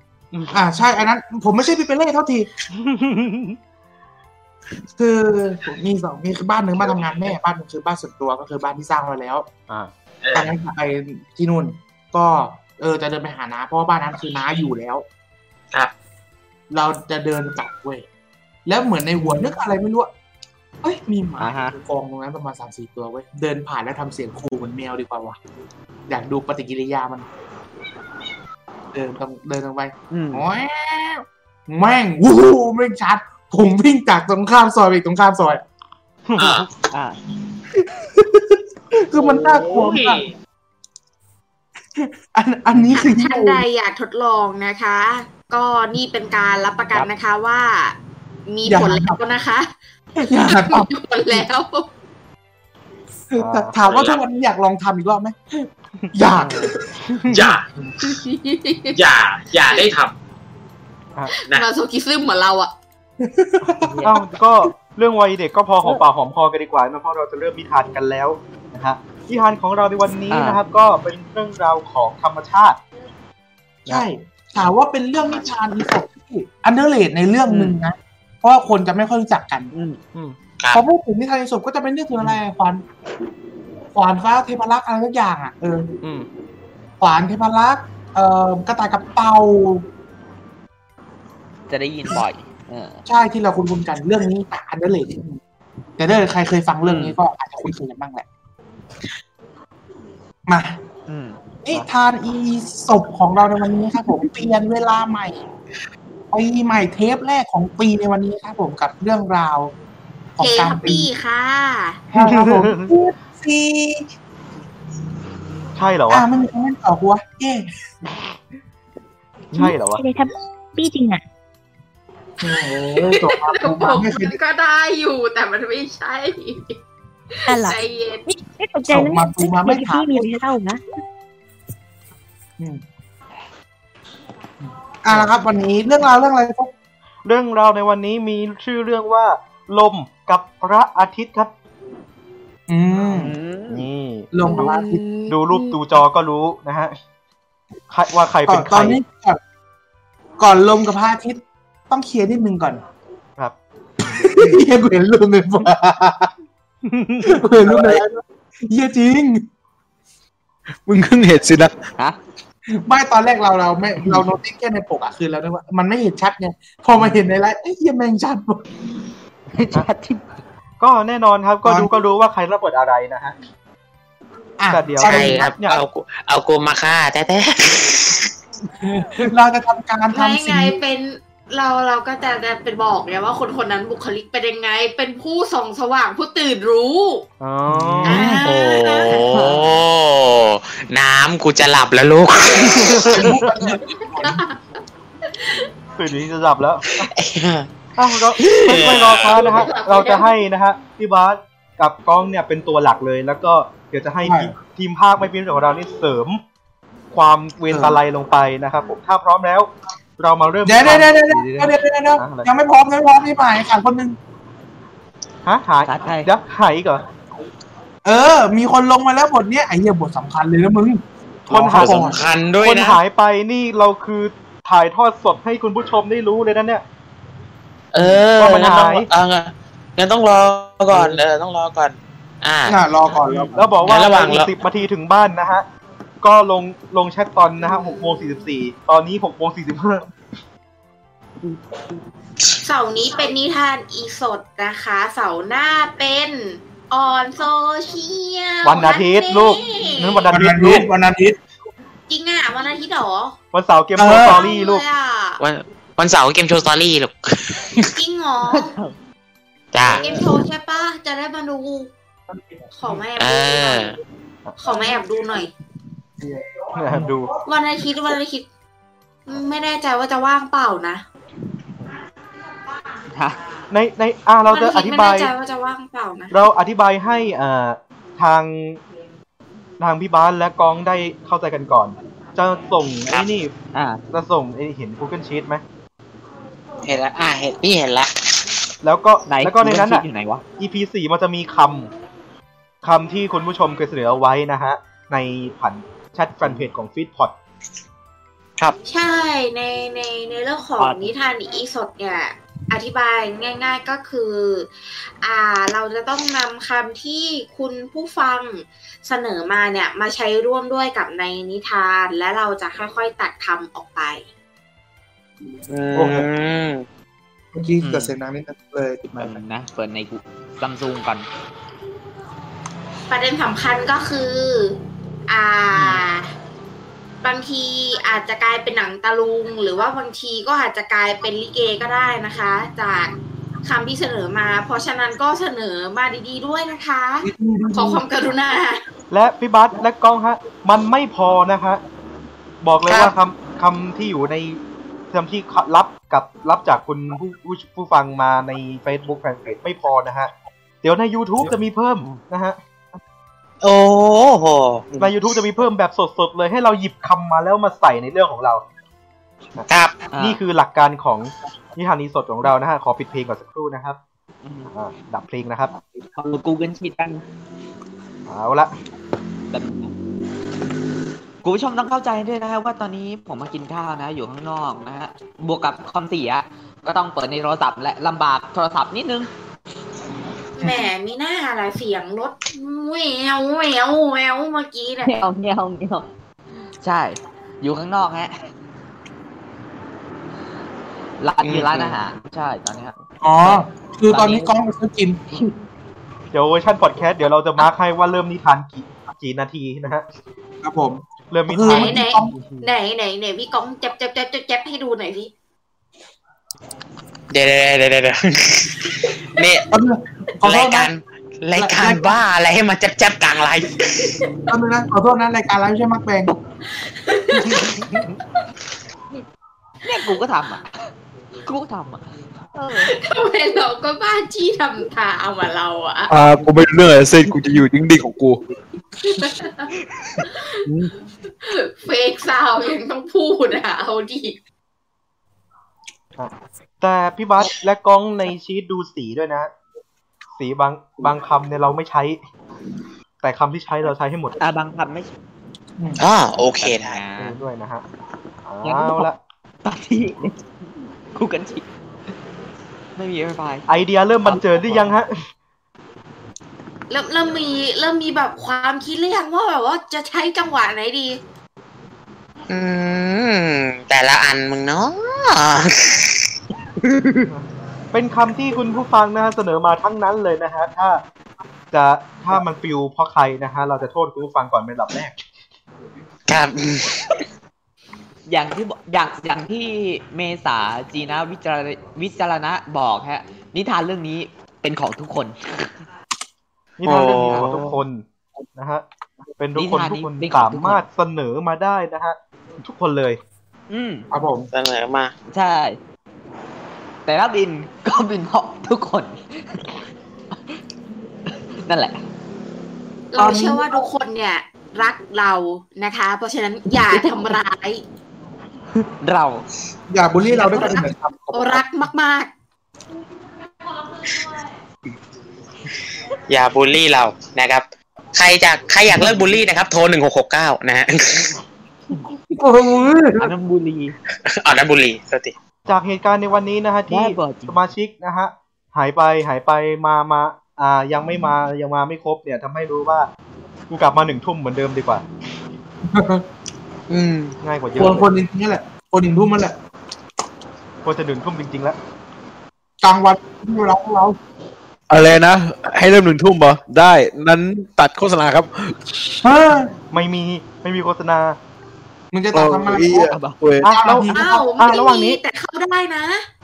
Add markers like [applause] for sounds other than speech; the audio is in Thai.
อ่าใช่อันนั้น ผมไม่ใช่พี่เปเล่เท่าที คือผมมีสองมีบ้านหนึ่งบ้านทำงานแม่บ้านหนึ่งคือบ้านส่วนตัวก็คือบ้านที่สร้างไว้แล้ว อ่า เออ ตอนนั้นไปที่นู่น ก็เออจะเดินไปหาน้าเพราะว่าบ้านนั้นคือน้าอยู่แล้ว ครับ เราจะเดินกลับเว้ยแล้วเหมือนในหัวนึกอะไรไม่รู้อะเอ้ยมีหมา อ่าฮะ อยู่กองตรงนั้นประมาณสามสี่ตัวเว้ยเดินผ่านแล้วทำเสียงขู่เหมือนแมวดีกว่าวะอยากดูปฏิกิริยามัน เดินตรงเดินตรงไป อืม โอ้ยแม่งวู้หูแม่งชัด ผมวิ่งจากตรงข้ามซอยไปอีกตรงข้ามซอยอะ อ่า อ่า คือมันน่ากลัว โอ้ย มากอันอันนี้คือที่ ท่าน โด ใด น อยากทดลองนะคะ ก็นี่เป็นการรับประกัน ครับ นะคะว่า มี อย่า ผลแล้วนะคะ อย่าตอบ มีผลแล้ว อ่า ถามว่าทุกวันนี้อยากลองทำอีกรอบไหม อยาก อย่า อย่า อย่าได้ทนะ มาโซกิซึมเหมือนเราอะ เอ้าก็เรื่องวัยเด็กก็พอหอมปากหอมคอกันดีกว่านะเพราะเราจะเริ่มนิทานกันแล้วนะฮะ นิทานของเราในวันนี้นะครับ ก็เป็นเรื่องราวของธรรมชาติ ใช่ถามว่าเป็นเรื่องนิทานอีสปที่อันเดอร์เลดในเรื่องหนึ่งนะ เพราะว่าคนจะไม่ค่อยรู้จักกัน อืม อืม ครับ พอพูดถึงนิทานอีสปก็จะเป็นเรื่องถึงอะไรอะขวานขวานฟ้าเทพรักษ์อะไรทุกอย่างอ่ะเออ อืม ขวานเทพรักษ์เอ่อกระต่ายกับเต่า จะได้ยินบ่อย เออ ใช่ที่เราคุ้นๆกันเรื่องนี้อันเดอร์เลดแต่ถ้าเกิดใครเคยฟังเรื่องนี้ก็อาจจะคุ้นเคยกันบ้างแหละ มา อืม นิทานอีศพของเราในวันนี้ครับผมเปลี่ยนเวลาใหม่ปีใหม่เทปแรกของปีในวันนี้ครับผมกับเรื่องราว ขอ เฮ งการ ฮัป เป็น ปี้ค่ะ ใช่ครับ [laughs] ผมซี ใช่เหรอวะ อ่าไม่มีคำแนะนำต่อหัวเย่ ใช่เหรอวะ เฮทับปี้จริงอ่ะ เออจบครับ ผม ผมไม่เคย มันก็ได้อยู่แต่มันไม่ใช่ อะไร ใจเย็น ไม่ตกใจนะเฮทับปี้มีอะไรเล่านะ อืมอ่าละครับ วันนี้เรื่องราวเรื่องอะไรครับ เรื่องราวในวันนี้มีชื่อเรื่องว่า ลมกับพระอาทิตย์ครับ อืม นี่ ลงมาทิตย์ ดูรูปดูจอก็รู้นะฮะใครว่าใคร ก่ เป็ อน นใค ต ร อนนี้ก่อนก่อนลมกับพระอาทิตย์ต้องเคลียร์นิดนึงก่อน ครับ เฮียกูเห็นรูปในฟ้ากูเห็นรูปในเฮียจริง มึงเพิ่งเห็นสินะ ฮะ ไม่ตอนแรกเราเราไม่เราโน้ติ้งแค่ในปกอะคือเราคิดว่ามันไม่เห็นชัดไงพอมาเห็นในไลฟ์เอ้ยเฮียแม่งชัดว่ะ ชัดที่ ก็แน่นอนครับ ก็ ตอน ดูก็รู้ว่าใครรับบทอะไรนะฮะ อ่ะ แต่เดี๋ยว ใช่ครับ เนี่ย เอากูเอากูมาฆ่าแท้ๆ เราจะทำการ ไม่ ทำสิ่ ไง ง เป็นเราเราก็จะจะเป็นบอกไงว่าคนคนนั้นบุคลิกเป็นยังไง เป็นผู้ส่องสว่างผู้ตื่นรู้ อ๋อ อ่า โอ้โหน้ำกูจะหลับแล้วลูก ตื่นนี้จะจับแล้วอ้าวเราไม่ไม่รอช้านะฮะ เราจะให้นะฮะพี่บาสกับกล้องเนี่ยเป็นตัวหลักเลย แล้วก็เดี๋ยวจะให้ทีมทีมภาคไม่พิมพ์ของเรานี่เสริม ความเวนตาไลลงไปนะครับผมถ้าพร้อมแล้ว เรามาเริ่ม เดี๋ยวเดี๋ยวเดี๋ยวเดี๋ยว ๆๆ เดี๋ยวเดี๋ยวเดี๋ยวเดี๋ยว อ่ะอะไร ยังไม่พร้อมยังไม่พร้อมไม่ไปค่ะคนหนึง ฮะหาย ขาดใคร เดี๋ยวหายอีกเหรอ เออ มีคนลงมาแล้วบทเนี้ยไอ้เหี้ยบทสำคัญเลยนะมึง คนหา ของ สำคัญด้วย คน นะ หายไปนี่เราคือถ่ายทอดสดให้คุณผู้ชมได้รู้เลยนะเนี่ย เออ ว่ามัน งั้นต้อง หาย เอางั้นงั้นต้องรอก่อน เออ ต้องรอก่อน อ่า น่ะรอก่อนรอก่อน แล้วบอกว่า งั้นระหว่าง อีก เรา สิบนาทีถึงบ้านนะฮะ ก็ลงลงแชทตอนนะฮะหกโมงสี่สิบสี่ตอนนี้หกโมงสี่สิบห้า เสาร์นี้เป็นนิทานอีสดนะคะ เสาร์หน้าเป็นออนโซเชียล วันอาทิตย์ลูกนั่นวัน วัน อาทิต อา ย์ ทิ ลู ต ก ย์วันอาทิตย์ จริงอ่ะวันอาทิตย์เหรอ วันเสาร์เกมโชว์ เออ สตอรี่ลูก เยอะ วันวันเสาร์เกมโชว์สตอรี่ลูก จริงเหรอ จ้า เกมโชว์ใช่ปะจะได้มาดู ขอมาแอบ เอ ดูหน่ อ อยขอมาแอบดูหน่อย ดู วันอาทิตย์วันอาทิตย์ไม่แน่ใจว่าจะว่างเปล่านะ ฮะ ในในอ่าเราจะอ วัน ธิ ทิตย์ บาย ไม่แน่ใจว่าจะว่างเปล่านะ เราอธิบายให้อ่าทางทางพี่บ้านและกองได้เข้าใจกันก่อน จะส่งไอ้นี่ อ่า จะส่งไอ้เห็น Google Sheet ไหม เห็นละอ่าเห็นพี่เห็นละ แล้วก็ ไหน แล้วก็ในนั้นอ่ะ อยู่ไหนวะ EP สี่มันจะมีคำคำที่คุณผู้ชมเคยเสนอเอาไว้นะฮะ ในผ่านแชทแฟนเพจของฟีดพอด ใช่ในในในเรื่องของ ครับ นิทานอีสดเนี่ย อธิบายง่าย ๆก็คือ อ่าเราจะต้องนำคำที่คุณผู้ฟังเสนอมาเนี่ย มาใช้ร่วมด้วยกับในนิทาน และเราจะค่อยๆตัดคำออกไป อืม เมื่อกี้เกิดเสียงดังนิดนึงเลยติดไม แป๊บ ค์ นึงนะเปิดในกูซัมซุงก่อน ประเด็นสำคัญก็คือ อ่า บางทีอาจจะกลายเป็นหนังตะลุง หรือว่าบางทีก็อาจจะกลายเป็นลิเกก็ได้นะคะ จากคำที่เสนอมา เพราะฉะนั้นก็เสนอมาดีๆด้วยนะคะ ขอความกรุณา และพี่บัสและกล้องฮะ มันไม่พอนะฮะ บอกเลย ครั ว่า บ คำคำที่อยู่ในคำที่รับกับรับจากคุณผู้ผู้ผู้ฟังมาใน Facebook แฟนเพจไม่พอนะฮะ เดี๋ยวใน YouTube จะมีเพิ่มนะฮะ โอ้โห ใน YouTube จะมีเพิ่มแบบสดๆ เลยให้เราหยิบคำมาแล้วมาใส่ในเรื่องของเรา ครับ อ่า นี่คือหลักการของนิทานนีสดของเรานะฮะ ขอปิดเพลงก่อนสักครู่นะครับ ม อ่าดับเพลงนะครับ เอากูเกิลชีตกัน เอาละ แบบนึงนะคุณผู้ชมต้องเข้าใจด้วยนะฮะว่าตอนนี้ผมมากินข้าวนะ อยู่ข้างนอกนะฮะบวกกับคอมเสียก็ต้องเปิดในโทรศัพท์และลำบากโทรศัพท์นิดนึง แหมมีหน้าอะไรเสียงรถแหววแหววแหววเมื่อกี้เนี่ย เงี้ยวเงี้ยวเงี้ยวใช่ อยู่ข้างนอกฮะร้านอยู่ร้านอาหารใช่ตอนนี้ครับ อ๋อ คือตอนนี้กล้องเขากิน เดี๋ยวเวอร์ชันพอดแคสต์เดี๋ยวเราจะมาร์คให้ว่าเริ่มนิทานกี่กี่นาทีนะฮะ ครับผม เริ่มนิ คือ ทานเมื่อไหนไหน กี้กล้อง ไหนไหนไหนพี่ก้องจับจับจับจับจับให้ดูหน่อยสิ เดี๋ยวเดี๋ยวเดี๋ยวเดี๋ยวเดี๋ยวนี่ แป๊บนึงขอโท ราย ษ กา นะ รรายการบ้าอะไรให้มาจับจับกลางไลฟ์ แป๊บนึงนะขอโทษนะรายการไลฟ์ไม่ใช่มักแปลง เนี่ยกูก็ทำอ่ะ กูก็ทำอ่ะเออ ทำไมเราก็บ้าจี้ทำตาเอามาเราอะ อ่ากูไม่รู้เรื่องอะไรเส้นกูจะอยู่ดิ่งๆของกู เฟกซาวยังต้องพูดอะเอาดิ แต่พี่บัสและกล้องในชีตดูสีด้วยนะฮะสีบางบางคำเนี่ยเราไม่ใช้ แต่คำที่ใช้เราใช้ให้หมด อ่ะบางคำไม่ใช่ อ่าโอเคได้ ด้วยนะฮะเอาละ ตอนที่กูกันชิไม่มี Wi-Fi ไอเดียเริ่มบันเจิดหรือยังฮะ เริ่มเริ่มมีเริ่มมีแบบความคิดเรียงว่าแบบว่าจะใช้จังหวะไหนดี อืม แต่ละอันมึงเนาะ เป็นคำที่คุณผู้ฟังนะฮะเสนอมาทั้งนั้นเลยนะฮะ ถ้าจะถ้ามันฟิวเพราะใครนะฮะ เราจะโทษคุณผู้ฟังก่อนเป็นลำดับแรก ครับ อย่างที่บอกอย่างอย่างที่เมษาจีนะวิจารวิจารณะบอกฮะ นิทานเรื่องนี้เป็นของทุกคน นี่ถ้าเรื่องนี้ของทุกคนนะฮะ เป็นทุกคน นิทาน ทุกคนี้น เป็นของ สา ทุกคน มารถเสนอมาได้นะฮะ ทุกคนเลย อืม ครับผม เสนอมา ใช่ แต่ถ้าบิน [laughs] ก็บินเพราะทุกคน [laughs] นั่นแหละ เราเชื่อว่าทุกคนเนี่ย รักเรานะคะ เพราะฉะนั้นอย่าทำร้าย เรา อย่าบูลลี่เราด้วยกันเลยครับ รักมาก อย่าบูลลี่เรานะครับ ใครจะใครอยากเลิกบูลลี่นะครับ โทรหนึ่งหกหกเก้านะ [laughs] ฮะ โอ้ย อันนั้นบุรี อ๋อนั่นบุลลี่สติ จากเหตุการณ์ในวันนี้นะฮะ ที่ ได้บ่อยจริง สมาชิกนะฮะ หายไปหายไปมามาอ่ายังไม่มายังมาไม่ครบเนี่ยทำให้รู้ว่ากูกลับมาหนึ่งทุ่มเหมือนเดิมดีกว่า อืม ง่ายกว่าเย คน อะ คนนี้นี่แหละ คนหนึ่งทุ่มมันแหละ ควรจะหนึ่งทุ่มจริงๆแล้ว กลางวันเราเรา อะไรนะ ให้เริ่มหนึ่งทุ่มป่ะได้นั้นตัดโฆษณาครับ ไม่มีไม่มีโฆษณา มึงจะตัดทำไม โอ้ย โอ้ย เอาเปล่า เว้ย อ่ะ เก้า แล้ นาว ที ๆ อ้าว อ่ะ ไม่ ระหว่างนี้ มีแต่เข้าได้นะ